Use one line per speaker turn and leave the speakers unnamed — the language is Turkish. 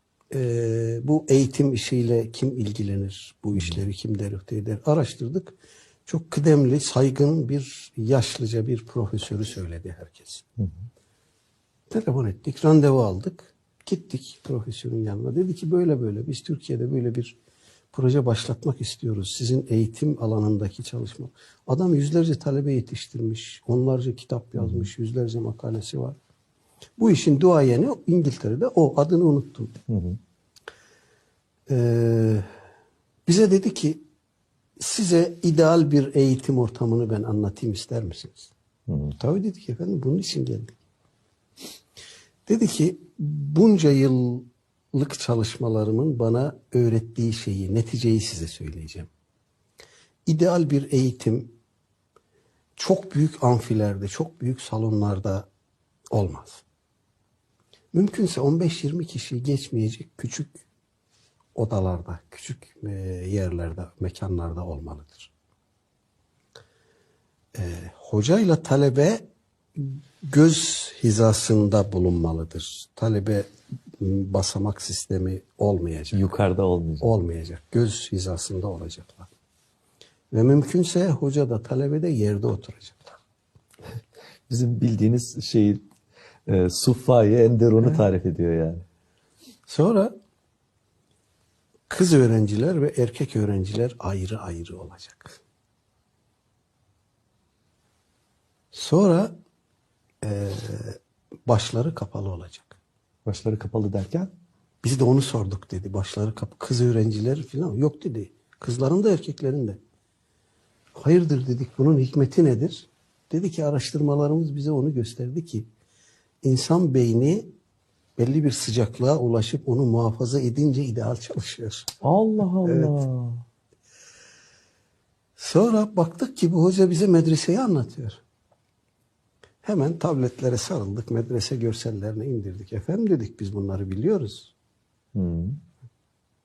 Ee, bu eğitim işiyle kim ilgilenir? Bu işleri kim derüfte eder? Araştırdık. Çok kıdemli, saygın bir yaşlıca bir profesörü söyledi herkes. Telefon ettik, randevu aldık. Gittik profesörün yanına. Dedi ki böyle böyle biz Türkiye'de böyle bir proje başlatmak istiyoruz. Sizin eğitim alanındaki çalışma. Adam yüzlerce talebe yetiştirmiş, onlarca kitap yazmış, yüzlerce makalesi var. Bu işin duayeni İngiltere'de o adını unuttum. Ee, bize dedi ki size ideal bir eğitim ortamını ben anlatayım ister misiniz? Tabii dedik efendim bunun için geldik. Dedi ki bunca yıllık çalışmalarımın bana öğrettiği şeyi, neticeyi size söyleyeceğim. İdeal bir eğitim çok büyük amfilerde, çok büyük salonlarda olmaz. Mümkünse 15-20 kişiyi geçmeyecek küçük odalarda, küçük e, yerlerde, mekanlarda olmalıdır. E, hocayla talebe göz hizasında bulunmalıdır. Talebe basamak sistemi olmayacak.
Yukarıda olmayacak.
Olmayacak. Göz hizasında olacaklar. Ve mümkünse hoca da talebe de yerde oturacaklar.
Bizim bildiğiniz şeyi e, Suffa'yı Enderun'u tarif ediyor yani.
Sonra kız öğrenciler ve erkek öğrenciler ayrı ayrı olacak. Sonra eee, başları kapalı olacak.
Başları kapalı derken
Biz de onu sorduk dedi. Başları kapalı. Kız öğrenciler falan yok dedi. Kızların da erkeklerin de. Hayırdır dedik bunun hikmeti nedir? Dedi ki araştırmalarımız bize onu gösterdi ki insan beyni belli bir sıcaklığa ulaşıp onu muhafaza edince ideal çalışıyor.
Allah Allah.
Sonra baktık ki bu hoca bize medreseyi anlatıyor. Hemen tabletlere sarıldık, medrese görsellerini indirdik. Efendim dedik biz bunları biliyoruz.
Hı.